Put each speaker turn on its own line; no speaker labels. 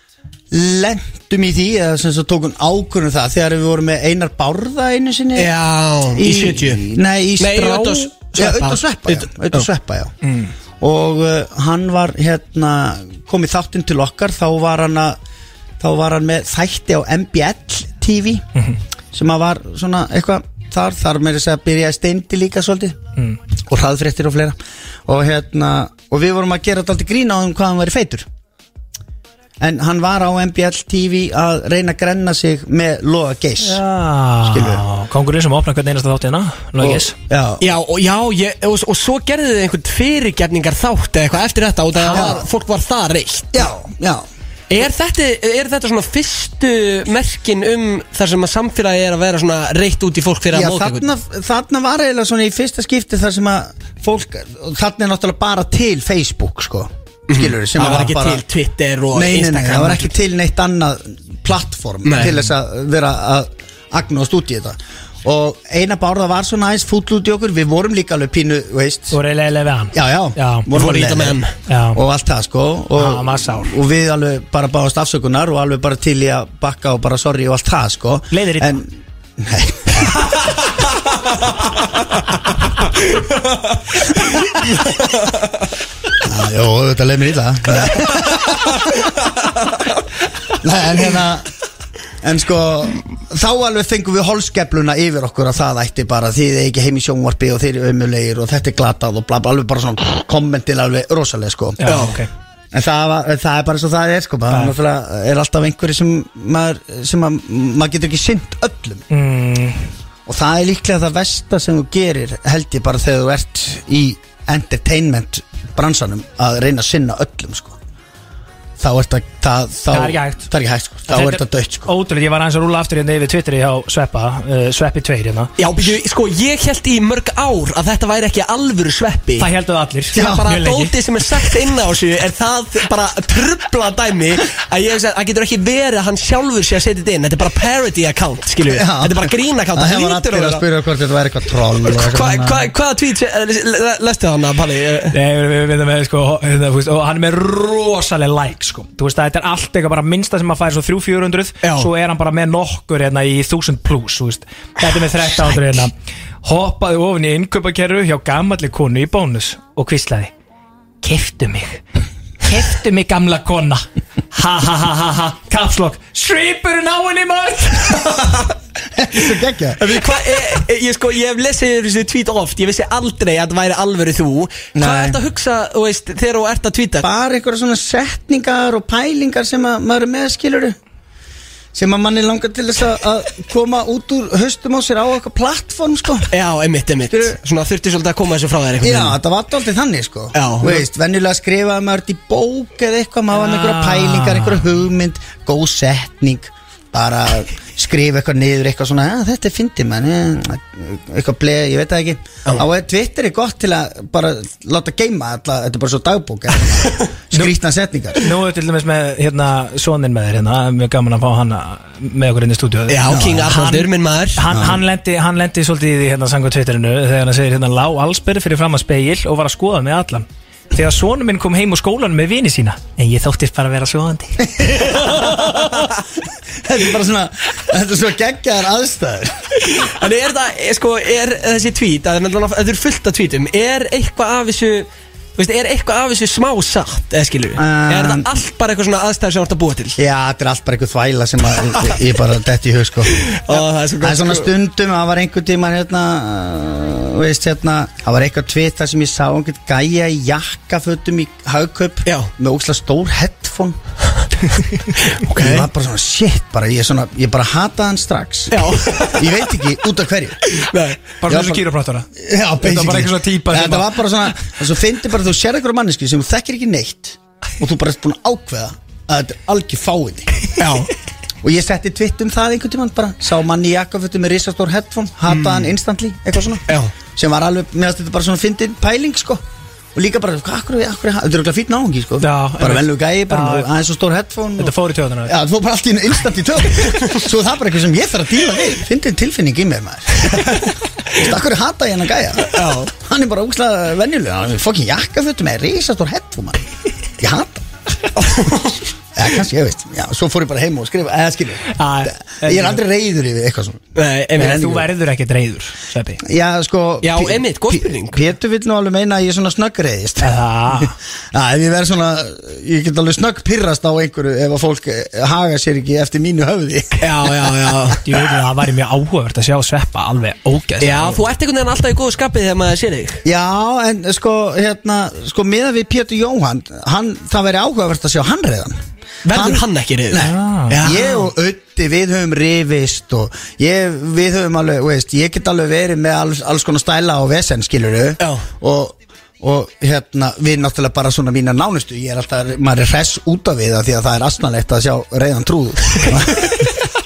lendum í því eða sem svo tókum ákvörðum það þegar við vorum með Einar Bárða einu sinni
Já, í 70
Nei, í
Nei,
strá
Ödda S- Sveppa. Mm.
Ötta sveppa, já,
Ödda-
Ödda sveppa, já. Og uh, hann var hérna komið þáttinn til okkar þá var hann að þá var hann með þætti á MBL TV
Mhm.
sem að var svona eitthvað þar, þar með þess að byrja steindi líka svolítið
Mm.
og hraðfréttir og fleira og hérna, og við vorum að gera þetta aldrei grína á um hvað hann væri feitur en hann var á MBL TV að reyna að grenna sig með loga geis
Já,
Skilurðu.
kongurinn Ah, sem opnar hvern einasta hérna, þáttina Logis
Já,
Já, og, já ég, og, og svo gerðu þið einhvern fyrirgefningar þátt eða eitthvað eftir þetta og það var, fólk var það reitt
já, já
er þetta, er þetta svona fyrstu merkin um þar sem að samfélagi er að vera svona reitt út í fólk fyrir
Já,
að móka
þarna, þarna var eiginlega svona í fyrsta skipti þar sem að fólk, þarna er náttúrulega bara til Facebook, sko, skilur sem
Mhm. Það
að
var ekki
bara,
til Twitter og
nei, nei, nei,
Instagram
það var ekki til neitt annað plattform
Nei.
til þess að vera að agnóðast út í þetta og eina bárða var svona aðeins fúll út í okkur, við vorum líka alveg pínu, veist,
Þú eru eiginlega leið við hann
já, já,
Já.
Við fórum
alveg
í þetta með
leiðir.
hann.
Já.
og allt það, sko og,
Já, maður sár.
og við alveg bara báðast afsökunar og alveg bara til í að bakka og bara sorry og allt það, sko
Leiðir illa.
En- Nei Já, Jó, þetta leið mér illa Nei, en hérna En sko, þá alveg fengum við holskefluna yfir okkur að það ætti bara Þið er ekki heim í sjónvarpi og þeir eru ömulegir og þetta er glatað og bla bla Alveg bara svona kommentin alveg rosalega sko
Já, ok.
En það, var, það er bara eins og það er sko
Já.
Það er alltaf einhverju sem maður, sem að, maður getur ekki sinnt öllum
mm,
Og það er líklega það versta sem þú gerir held ég bara þegar þú ert í entertainment bransanum að reyna að sinna öllum sko. Þá ert að það, þá,
Það er ekki hægt.
Það er ekki hægt sko. Þá
Þetta
ert að dött sko.
Ótrúlega, ég var aðeins að rúla aftur hérna yfir Twitteri hjá Sveppa uh, Sveppi 2 hérna
Já, ég, sko, ég held í mörg ár að þetta væri ekki alvöru sveppi
Það heldur allir
Það er bara
mjög lengi.
dótið sem er sagt inn á þessu Er það bara trubla dæmi Að ég segi að það getur ekki verið að hann sjálfur sé að setja þetta inn Þetta er bara parody account, skilju
Já.
Þetta er bara grín account
Það hefur allir að spyrja hvort þetta væri eitthvað troll og eitthvað
Hvaða
svona.
hva, hva tweet, eh, le- le- lestu hann að Palli? eh?
Nei, við við- við erum með, sko, hérna, þú veist, og hann er með rosalega like, sko. Þú veist, að þetta er allt eitthvað bara minnsta sem maður fær svo 300-400,
Já.
svo er hann bara með nokkur hérna í 1000 plus, þú veist. Þetta er með 1300 hérna. Hoppaði ofin í innkaupakerru hjá gamalli konu í bónus og kvislaði. Keftu mig. Keftu mig gamla kona. Ha ha ha ha ha. Kapslokk. Svipurinn á henni maður.
Þetta er geggja
En við- Hvað, ég, ég sko, ég hef lesið þessu tweet oft Ég vissi aldrei að það væri alvöru þú Hvað
Nei.
ert að hugsa, þú veist, þegar þú ert að tweeta?
Bara einhverja svona setningar og pælingar sem að maður er með skiluru sem að manni langar til þess að- að koma út úr höstum á sér á eitthvað plattform sko
Já, einmitt, einmitt
Skilurðu?
Svona þurfti svolítið að koma þessu frá þér einhvern
Já,
veginn.
þetta var alltaf þannig sko
Já.
Þú veist, venjulega skrifaði maður þetta í bók eða eitthvað, maður var með einhverja
Ah.
pælingar einhverja hugmynd, góð setning bara skrifa eitthvað niður eitthvað svona, ja, þetta er fyndið mann ja, eitthvað bleið, ég veit það ekki á eða Twitter er gott til að bara láta geima alltaf, þetta er bara svo dagbók eða skrýtna setningar
Nú er til dæmis með, hérna, sonin með þér hérna, það er mjög gaman að fá hann með okkur inn í stúdíu.
Já, King Arnaldur, minn maður
hann, hann, lendi, hann lendi svolítið í því hérna sanga tveitarinu þegar hann segir hérna lá allsberg fyrir fram að speil og var að skoða með allan þegar sonum minn kom heim úr skólanum með vini sína en ég þóttist bara að vera svoðandi
þetta er bara svona, þetta er svo geggjaðar aðstæður
En er það, eh, sko, er þessi tweet að náttúrulega- Þetta er fullt af tweetum Er eitthvað af þessu þú Veist, er eitthvað af þessu smá satt, eða skilur
Um,
Er það allt bara eitthvað svona aðstæður sem þú ert að búa til?
já, þetta er allt bara eitthvað þvæla sem að, ég, ég bara detti í hug sko
Ó, það er svo
Það er svona
gott, sko.
stundum, það var einhvern tíma hérna, uh, veist hérna Það var eitthvað tvið þar sem ég sá einhvern gæja í jakkafötum í haugkaup
Já.
Með óksla stór headphone Ok Ég var bara svona, shit, bara, ég, svona, ég bara hataði hann strax
Já.
Ég veit ekki út af hverju
Nei.
svona eins og
kýrapráttara
Já, basically
bara einhver svona típa sem
Þetta
að-
var bara svona, þess að fyndi bara þú sér einhverja manneski sem þú þekkir ekki neitt Og þú bara ert búin að ákveða að þetta er algjör fáinni
Já,
Og ég setti tvitt um það einhvern tímann bara Sá manni í jakkafötum með risastór headphone Hataði hann
Hmm.
instantly, eitthvað svona
Já.
Sem var alveg, meðast þetta bara svona fyndin pæling sko Og líka bara, hvað, akkur, akkur, þetta er okkur fýtt náungi sko
Já,
Bara
einmitt.
velug gæi, bara
Já.
já, aðeins svo stór headphone
þetta fór í tjóðuna
Já, þú fór bara allt í einu instant í tög Svo er það bara eitthvað sem ég þarf að díla við Fyndin tilfinning í mér maður Veistu, akkur hata ég hann að gæja
Já.
Hann er bara ógslag venjulega Hann er fokkin jakkafötum með risastór headphone maður. Ég hata hann. Já, kannski, ég veist Já, svo fór ég bara heim og skrifa Eða skilur
Já,
Ég er aldrei reyður yfir eitthvað svona
Nei,
Nei,
einmitt
þú verður ekki dreyður Sveppi
Já, sko
Já,
P-
einmitt, góð
P-
spurning.
Pétur vill nú alveg meina að ég er svona snöggreiðist Já,
Ah.
ef ég verð svona Ég get alveg snögg pirrast á einhverju Ef að fólk eh, haga sér ekki eftir mínu höfði
Já, já, já
Ég veit að það væri mjög áhugavert að sjá Sveppa alveg ógeð
Já, þú ert einhvern veginn alltaf í góðu skapið þegar maður sér þig
Já, en sko, hérna Sko, meðan við Pétur Jóhann hann, Það væri áhugavert að sjá hann reyðan
Verður hann ekki Ah. reyður?
Nei.
Já.
Ég og Ötti, við höfum rifist og ég, við höfum alveg, veist, ég get alveg verið með alls, alls konar stæla og vesen, skilurðu
Já.
og, og hérna, við náttúrulega bara svona mína nánustu, ég er alltaf, maður er hress út af við það því að það er asnalegt að sjá reyðan trúð